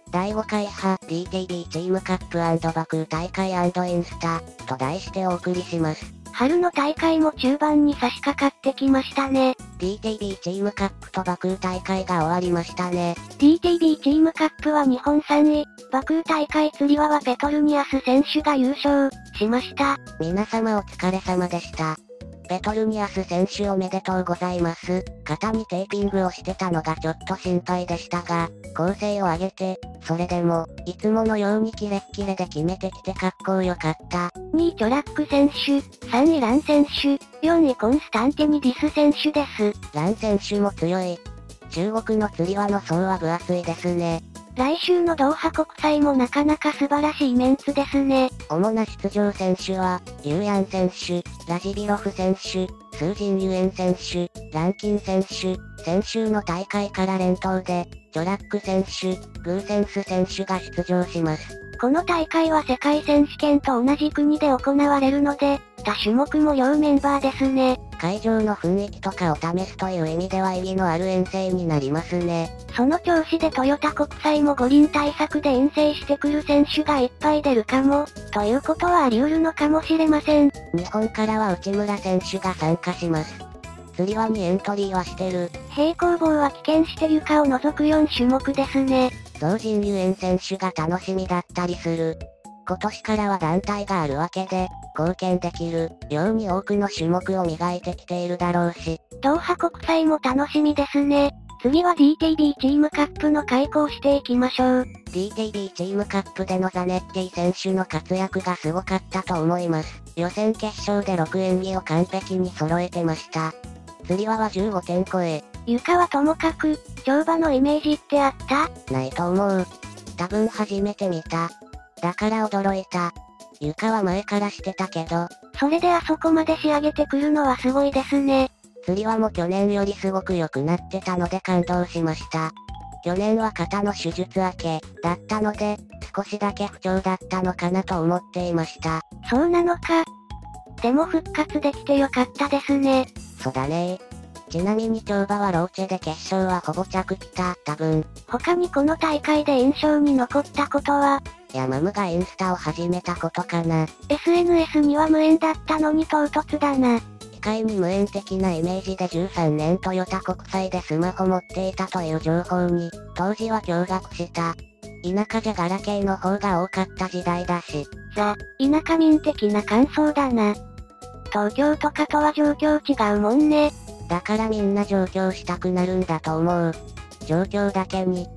第5回派 DTB チームカップバクー大会インスタと題してお送りします。春の大会も中盤に差し掛かってきましたね。 DTB チームカップとバクー大会が終わりましたね。 DTB チームカップは日本3位、バクー大会釣り輪はペトルニアス選手が優勝しました。皆様お疲れ様でした。ペトルニアス選手おめでとうございます。肩にテーピングをしてたのがちょっと心配でしたが、構成を上げて、それでも、いつものようにキレッキレで決めてきてかっこよかった。 2位チョラック選手、3位ラン選手、4位コンスタンティニディス選手です。ラン選手も強い。中国の釣り輪の層は分厚いですね。来週のドーハ国際もなかなか素晴らしいメンツですね。主な出場選手は、ユーヤン選手、ラジビロフ選手、スージン・ユエン選手、ランキン選手、先週の大会から連投で、ジョラック選手、グーセンス選手が出場します。この大会は世界選手権と同じ国で行われるので、他種目も両メンバーですね。会場の雰囲気とかを試すという意味では意義のある遠征になりますね。その調子でトヨタ国際も五輪対策で遠征してくる選手がいっぱい出るかも、ということはあり得るのかもしれません。日本からは内村選手が参加します。釣り輪にエントリーはしてる。平行棒は棄権して床を除く4種目ですね。同人遊園選手が楽しみだったりする。今年からは団体があるわけで、貢献できるように多くの種目を磨いてきているだろうし、ドーハ国際も楽しみですね。次は DTB チームカップの開講していきましょう。 DTB チームカップでのザネッティ選手の活躍がすごかったと思います。予選決勝で6演技を完璧に揃えてました。釣り輪は15点超え、床はともかく、乗馬のイメージってあったないと思う。多分初めて見た。だから驚いた。床は前からしてたけど、それであそこまで仕上げてくるのはすごいですね。釣りはもう去年よりすごく良くなってたので感動しました。去年は肩の手術明けだったので、少しだけ不調だったのかなと思っていました。そうなのか。でも復活できてよかったですね。そうだねちなみに跳馬はローチェで決勝はほぼ着地た、多分。他にこの大会で印象に残ったことは、いや、マムがインスタを始めたことかな。 SNS には無縁だったのに唐突だな。機械に無縁的なイメージで13年トヨタ国際でスマホ持っていたという情報に、当時は驚愕した。田舎じゃガラケーの方が多かった時代だし、ザ、田舎民的な感想だな。東京とかとは状況違うもんね。だからみんな上京したくなるんだと思う。状況だけに。